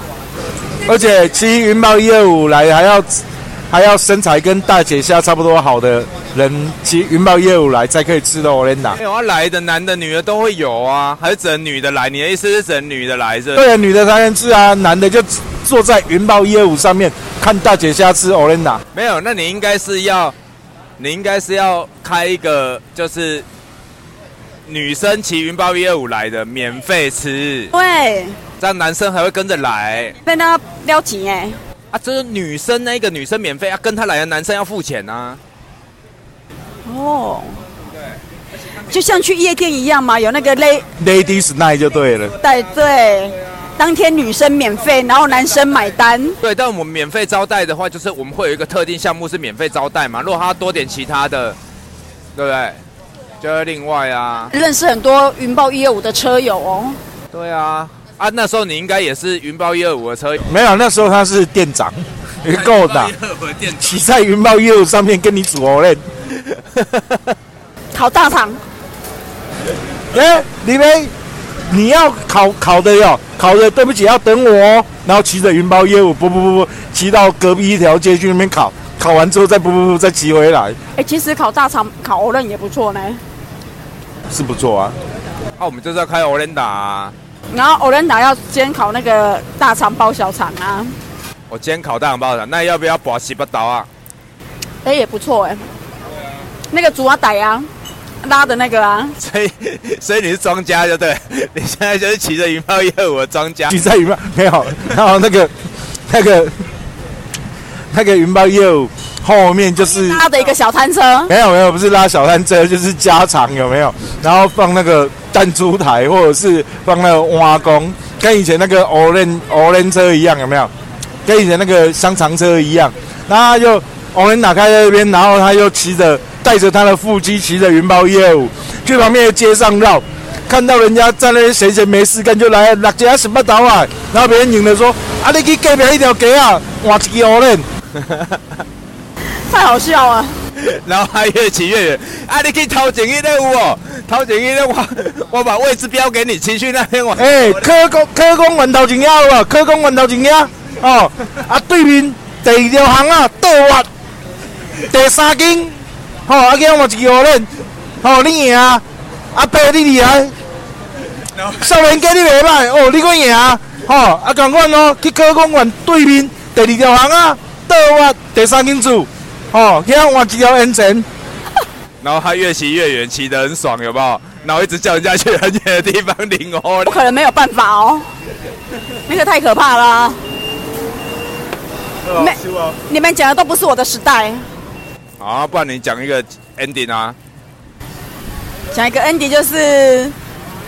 而且骑云豹一二五来还要还要身材跟大姐下差不多好的人骑云豹一二五来才可以吃到 Olenda 没。有啊，来的男的女的都会有啊，还是只能女的来？你的意思是只能女的来是不是？对啊，女的才能吃啊，男的就坐在云豹一二五上面看大姐下吃 Olenda。没有，那你应该是要，你应该是要开一个就是女生骑云豹一二五来的免费吃，对，这样男生还会跟着来被他撩起哎，啊。这是女生那一个女生免费啊，跟他来的男生要付钱啊。哦，就像去夜店一样嘛，有那个勒 Ladies Night 就对了，带对，当天女生免费，然后男生买单。对，但我们免费招待的话，就是我们会有一个特定项目是免费招待嘛。如果他多点其他的，对不对？就是另外啊，认识很多云豹一二五的车友哦，对啊，啊，那时候你应该也是云豹一二五的车友，啊没有那时候他是店长，也够的，骑在云豹一二五上面跟你煮 Olenda。考大厂，哎、李梅，你要考考的哟，考的对不起，要等我哦。然后骑着云豹业务，不不不不，骑到隔壁一条街去那边考，考完之后再不不不再骑回来，哎，其实考大厂考欧任也不错呢。是不错啊。啊，我们就是要开 o l e n d a 啊。然后欧任达要先考那个大厂包小厂啊，我今天考大红包的，那要不要拔西巴刀啊？哎也不错哎。那个竹阿歹啊，拉的那个啊，所以， 所以你是庄家就对了，你现在就是骑着云豹一二五的庄家骑。在云豹没有，然后那个那个那个云豹业务后面就是拉的一个小摊车，没有没有，不是拉小摊车，就是加长有没有？然后放那个弹珠台，或者是放那个挖工，跟以前那个 orange orange 车一样有没有？跟以前那个香肠车一样。然后他就 orange 打开在那边，然后他又骑着带着他的腹肌，骑着云豹业务去旁边的街上绕。看到人家在那边闲闲没事干，就来六家什么岛啊？然后别人拧着说：“啊，你去隔壁一条街啊，换一支 orange。”太好笑啊了。然后他越骑越远。啊，你可以掏简易队伍哦，掏简易队伍，我 我把位置标给你，骑去那边玩。哎、科工科工源头前遐有啊，科工源头前遐哦，啊对面第二条巷啊，倒挖第三间，吼、哦，啊今我一个互恁，吼、哦、你赢啊，阿伯你厉害，少年家你袂歹，哦你佫赢啊，吼、哦，啊共款哦，去科工源对面第二条巷啊，倒挖第三间厝，吼、哦，今换一条烟尘，然后他越骑越远，骑得很爽，有没有？然后一直叫人家去很远的地方领哦我。可能没有办法哦，那个太可怕了啊、没你们讲的都不是我的时代。好啊，不然你讲一个 ending 啊。讲一个 Andy 就是，